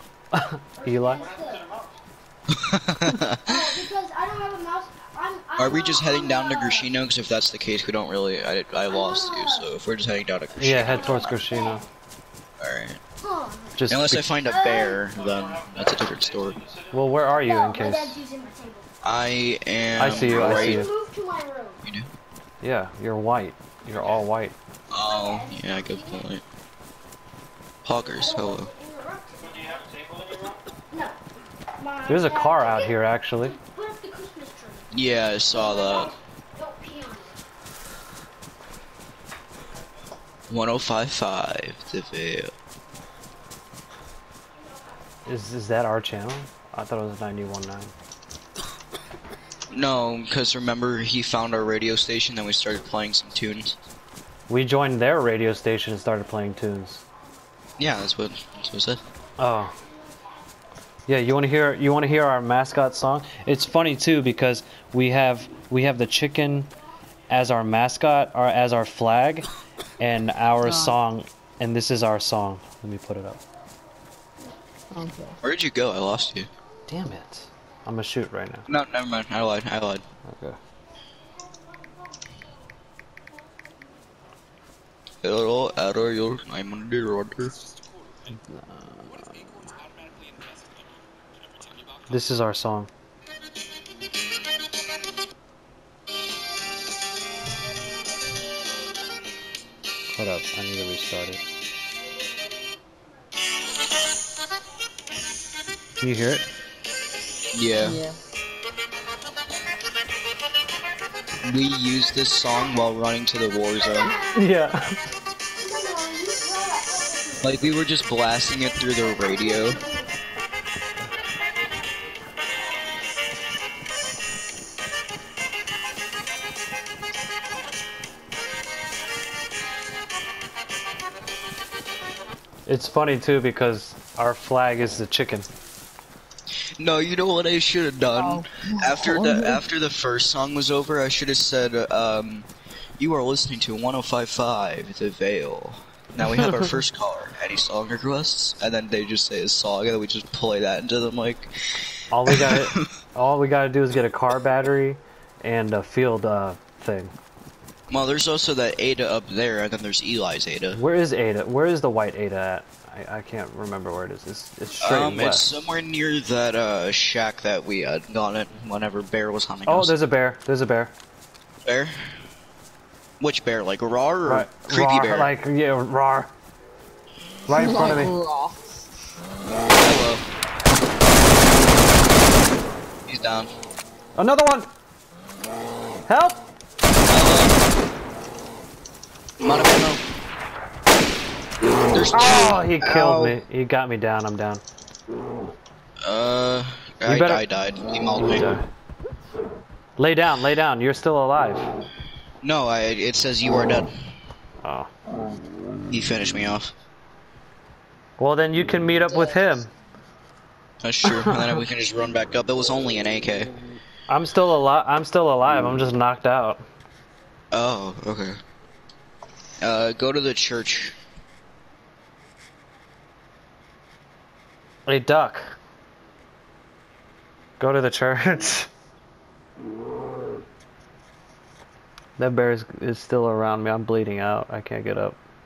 Eli. Because I don't have a mouse. I'm, I'm Are we just heading down to the- Grishino? Because if that's the case, we don't really. I, I lost you, so if we're just heading down to Grishino. Yeah, head towards Grishino. Alright. Just Unless I find a bear, then that's a different story. well, where are you in case? dad's using my table. I am. I see you, I see you. Move to my room. You do? Yeah, you're white. You're all white. Oh, yeah, good point. Poggers, hello. Do you have a table in your room? No. My There's a car out here actually. Put up the Christmas tree. Yeah, I saw that. Don't pee on it. 1055, the veil. Is is that our channel? I thought it was 919. No, because remember, he found our radio station, then we started playing some tunes. We joined their radio station and started playing tunes. Yeah, that's what, that's what I said. Oh. Yeah, you want to hear you want to hear our mascot song? It's funny too because we have we have the chicken as our mascot or as our flag and our Oh. song and this is our song. Let me put it up. Okay. Where'd you go? I lost you. Damn it. I'm gonna shoot right now. No, never mind. I lied. I lied. Okay. Hello, error, your I'm on the order. Uh, This is our song. Hold up, I need to restart it. Can you hear it? Yeah. Yeah. We used this song while running to the war zone. Yeah. No, no, you throw that. Like, we were just blasting it through the radio. It's funny too because our flag is the chicken. No, you know what I should have done? Oh. After the yeah. after the first song was over, I should have said, um, "You are listening to 105.5 The Veil." Now we have our first caller. Any song requests? And then they just say a song, and then we just play that into the mic. All we got all we gotta do is get a car battery and a field uh, thing. Well, there's also that Ada up there, and then there's Eli's Ada. Where is Ada? Where is the white Ada at? I, I can't remember where it is. It's, it's straight Um, it's somewhere near that uh shack that we had gone in whenever Bear was hunting Oh, us. there's a bear. There's a bear. bear. Which bear? Like raw or Right, creepy rawr, bear? Like yeah, raw. Right in front of me. Raw. Hello. He's down. Another one. Help! Hello. Mono, There's two. Oh, he killed Ow. me. He got me down. I'm down. Uh, You I, better- I died. He mauled me. Lay down. Lay down. You're still alive. No, I, it says you are dead. Oh. He finished me off. Well, then you can meet up with him. That's true. and then we can just run back up. It was only an AK. I'm still alive. I'm still alive. I'm just knocked out. Oh, okay. Uh, go to the church. Hey, duck. Go to the church. that bear is, is still around me. I'm bleeding out. I can't get up.